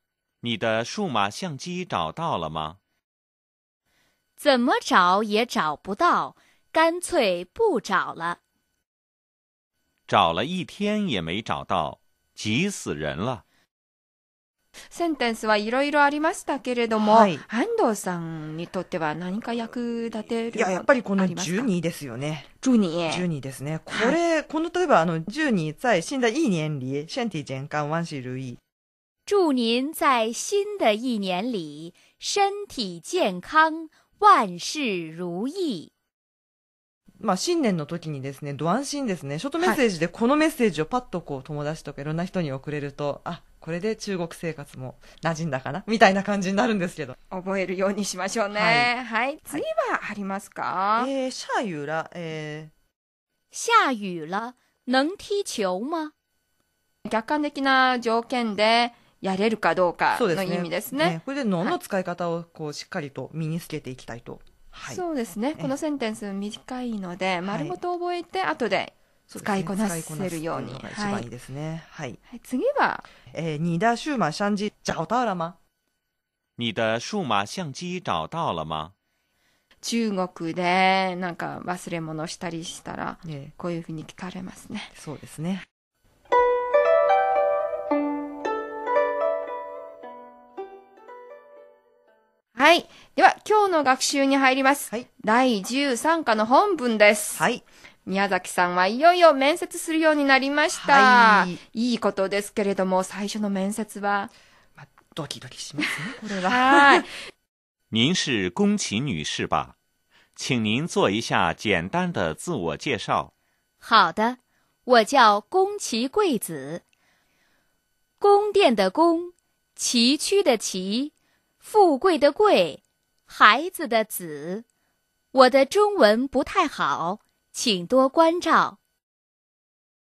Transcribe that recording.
你的数码相机找到了吗？怎么找也找不到，干脆不找了。找了一天也没找到，急死人了！センテンスはいろいろありましたけれども、はい安藤さんにとっては何か役立てるいややっぱりこのありますか12ですよね祝你。 12ですねこれ、この例えばあの12在新的一年里身体健康万事如意祝您在新的一年里身体健康，万事如意。まあ、新年の時にですね、ド安心ですね、ショートメッセージでこのメッセージをパッとこう友達とかいろんな人に送れると、あ、これで中国生活も馴染んだかなみたいな感じになるんですけど。覚えるようにしましょうね。はい。次はありますか、えー、シャーユーラ、え下雨了，能踢球吗？客観的な条件でやれるかどうーかそうですのね。意味ですね。これでのの使い方をこうしっかりと身につけていきたいと。はい。そうですね。えこのセンテンス短いので、丸ごと覚えて、後で。そうですね使いこなせるように使いこなすっていうのが一番いいですね。はい。はい、次は、えー、你的数码相机找到了吗你的数码相机找到了吗？中国で、なんか忘れ物したりしたら、えこういうふうに聞かれますね。ーそうですね。はい。では、今日の学習に入ります。はい第13課の本文です。はい。宮崎さんはいよいよ面接するようになりました。はいいいことですけれども、最初の面接は。まあ、ドキドキ しますね、これは。はい。您是宫崎女士吧？请您做一下简单的自我介绍。好的，我叫宫崎贵子。宫殿的宫，崎岖的崎，富贵的贵，孩子的子。我的中文不太好，请多关照。